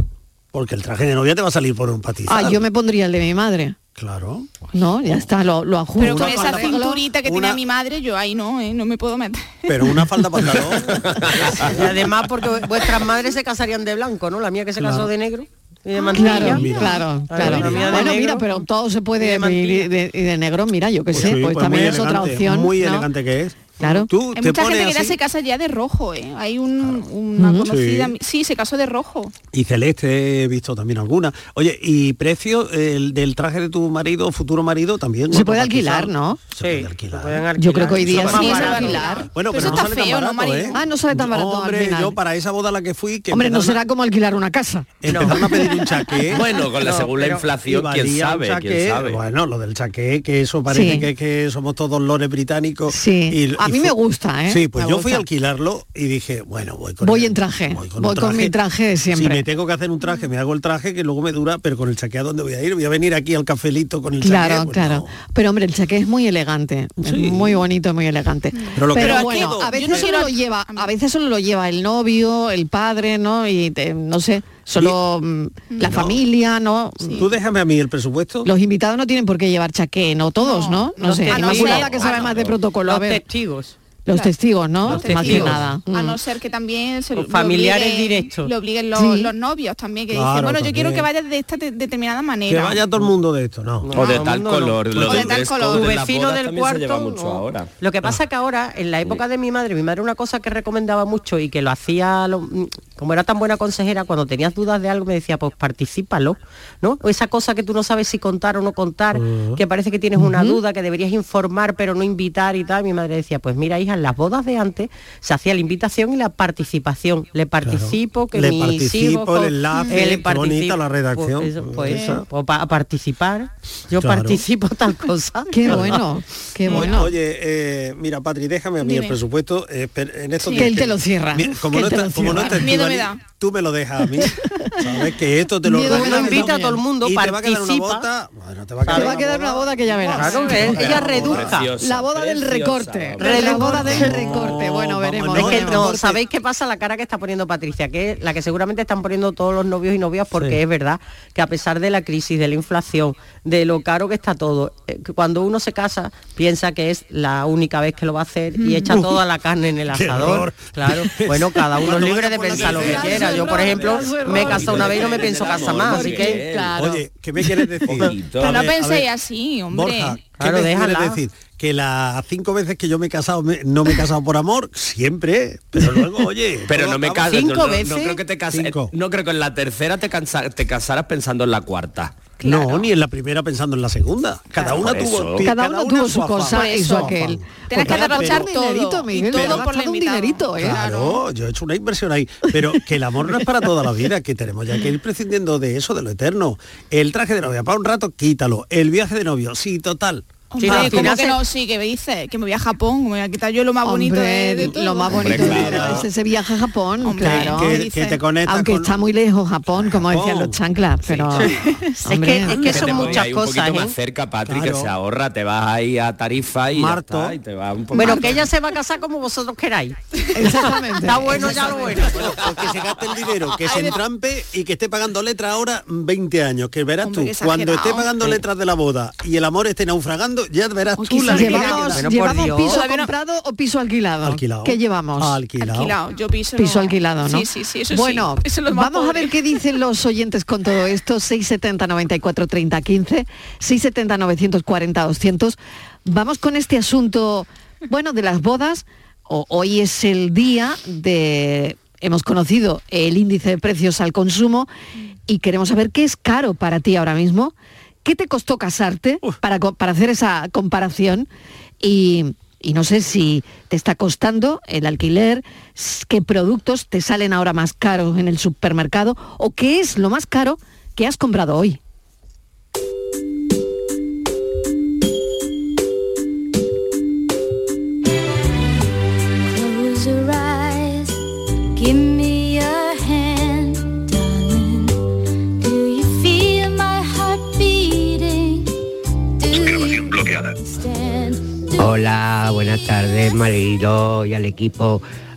Porque el traje de novia te va a salir por un pastizal. Ah, yo me pondría el de mi madre. Claro. No, ya está, lo, lo ajusto. Pero con Una esa falda- cinturita que una- tiene mi madre, yo ahí no, eh, no me puedo meter. Pero una falda pantalón. Y además porque vuestras madres se casarían de blanco, ¿no? La mía que se Claro. casó de negro y de mantilla. Ah, Claro, Mira. claro, claro. Mira, mira, de Bueno, mira, negro. pero todo se Y puede de pedir y de, y de negro, mira, yo qué sé, sí, pues, pues también muy es otra elegante, opción. Muy ¿no? elegante que es. Claro. Tú Hay te mucha gente pones que ya así, se casa ya de rojo, eh. Hay un, una conocida... Sí. Sí. se casó de rojo. Y celeste he visto también alguna. Oye, y precio eh, el del traje de tu marido, futuro marido, también. Se otro puede pastizal. alquilar, ¿no? Se Sí, puede lo alquilar. pueden Yo creo que hoy día Eso sí es es más barato. alquilar. Bueno, Pero pero, eso no está sale tan feo, ¿no, barato, marido? ¿eh? Ah, no sale tan barato al Hombre, final. yo para esa boda a la que fui... Que Hombre, no empezaron a- será como alquilar una casa. Empezaron a pedir un chaqué. Bueno, con la No, según la pero- inflación, Y quién valía un sabe, chaqué. quién sabe. Bueno, lo del chaqué, que eso parece Sí. que, que somos todos lores británicos. Sí. A mí me fu- gusta, ¿eh? Sí, pues Me yo gusta. fui a alquilarlo y dije, bueno, voy con Voy el- en traje, voy un con mi traje de siempre. Si me tengo que hacer un traje, me hago el traje que luego me dura, pero con el chaqué a dónde voy a ir? Voy a venir aquí al cafelito con el chaqué. Claro, Pues claro. no. Pero hombre, el chaqué es muy elegante, es Sí. muy bonito, muy elegante. Pero Pero, lo que- Pero bueno, aquí- a veces yo no solo quiero- lo lleva, a veces solo lo lleva el novio, el padre, ¿no? Y te- no sé, solo mm, la familia, ¿no? Tú déjame a mí el presupuesto. Los invitados no tienen por qué llevar chaqué, no todos, ¿no? No, los sé. testigos. Inmaculada que Ah, sabe no. más de protocolo, a Los ver. testigos. Los testigos, ¿no? Los Más que testigos. nada. A Mm. no ser que también se Los lo familiares obliguen- directos. Lo obliguen los, Sí. los novios también, que Claro, dicen, bueno, también. yo quiero que vayas de esta de- determinada manera. que vaya todo el mundo de esto, no. O de No, tal no, no. color. lo Pues O de del tal dress color. code tu en las vecino bodas del también cuarto se lleva mucho no. ahora. lo que pasa que ahora en la época de mi madre mi madre una cosa que recomendaba mucho y que lo hacía lo- mm, como era tan buena consejera cuando tenías dudas de algo me decía pues participalo no o esa cosa que tú no sabes si contar o no contar que parece que tienes una duda que deberías informar pero no invitar y tal mi madre decía pues mira hija en las bodas de antes se hacía la invitación y la participación le participo que Le mis participo, hijos- el enlace, le qué bonita la redacción. pues eso, pues Sí. eso, o pa- a participar yo Claro. participo tal cosa Qué bueno, qué bueno. Oye, eh, mira, Patri, déjame a mí el Dime. presupuesto. eh, pero en esto Sí. Que él te lo cierra. como Que no él te está, lo como no cierra. está Miedo me Estivali, da. tú me lo dejas a mí. Sabes que esto te lo Miedo me organizas da tú invita a todo el mundo, y te va a quedar una participa. bota- bueno, te va a Te quedar Te va a una quedar una boda que ya verás. Claro, que ella reduja. Preciosa, La boda del preciosa, recorte. vamos. La boda del Recorte. recorte. No, Bueno, vamos, veremos. no, Es que veremos. no, este ¿sabéis qué pasa? La cara que está poniendo Patricia, que es la que seguramente están poniendo todos los novios y novias, porque Sí. es verdad que a pesar de la crisis, de la inflación, de lo caro que está todo, eh, que cuando uno se casa piensa que es la única vez que lo va a hacer y echa toda la carne en el Mm. Qué asador. horror. Claro, bueno, cada uno es Cuando libre vaya de por la pensar lo que tercera, quiera. Yo, por error, ejemplo, es error. me he casado una vez y no me pienso casar más, así que... Claro. Oye, ¿qué me quieres decir? Poquito. A Pero no ver, a penséis ver, así, hombre. Borja, ¿qué Claro, me quieres déjala. decir? Que las cinco veces que yo me he casado, me- no me he casado por amor, siempre, pero luego, oye... Pero todo no me acaba- caso. Cinco no, no, veces. No creo que te cases- Cinco. No creo que en la tercera te, cansa- te casaras pensando en la cuarta. No, ni en la primera pensando en la segunda. Cada una Por eso. tuvo, Cada uno tuvo su afán. cosa y su afán. aquel. Tenés que Porque derrochar gastado un todo, dinerito, y Miguel, todo te has por lo gastado un invitado. dinerito, ¿eh? Claro, yo he hecho una inversión ahí, pero que el amor no es para toda la vida, que tenemos ya que ir prescindiendo de eso, de lo eterno. El traje de novia, para un rato, quítalo. El viaje de novio, sí, total. Ah, Hombre, Sí, sí, ¿cómo tiene que no? Sí, que me dice que me voy a Japón, que me voy a quitar yo lo más bonito de, Hombre, de todo. lo más Hombre, bonito de claro. es ese viaje a Japón, Hombre, claro. ¿qué que, dice? que te conectas Aunque con- está muy lejos Japón, como decían Japón. los chanclas, pero hombre, Es que- es que te son pones muchas ahí cosas, Un poquito ¿eh? más cerca, Patrick, Claro. que se ahorra, te vas ahí a Tarifa y, ya Marto. está, y te vas un poco Bueno, que ella se va a casar como vosotros queráis. exactamente. Está bueno ya lo bueno. Bueno, pues que se gaste el dinero, que se entrampe y que esté pagando letras ahora 20 años, que verás Hombre, qué tú, cuando esté exagerado. pagando letras de la boda y el amor esté naufragando, ya verás Uy, tú la quizás alegría que llevamos, da. Bueno, por llevamos Dios. piso Todavía no- comprado o piso alquilado. Alquilado. ¿Qué llevamos? Alquilado. alquilado. Yo piso. no- Piso alquilado, ¿no? Sí, sí, sí, eso bueno, sí. Eso es lo más vamos a pobre. ver qué dicen los oyentes con todo esto. 670 94 30 15, 670 940 200. Vamos con este asunto, bueno, de las bodas. O- hoy es el día de... Hemos conocido el índice de precios al consumo y queremos saber qué es caro para ti ahora mismo. ¿Qué te costó casarte para, co- para hacer esa comparación? Y, y no sé si te está costando el alquiler, s- qué productos te salen ahora más caros en el supermercado o qué es lo más caro que has comprado hoy. Close your eyes, give me your hand, darling. Do you feel my heart beating? Do you stand? Hola, buenas tardes, marido y al equipo.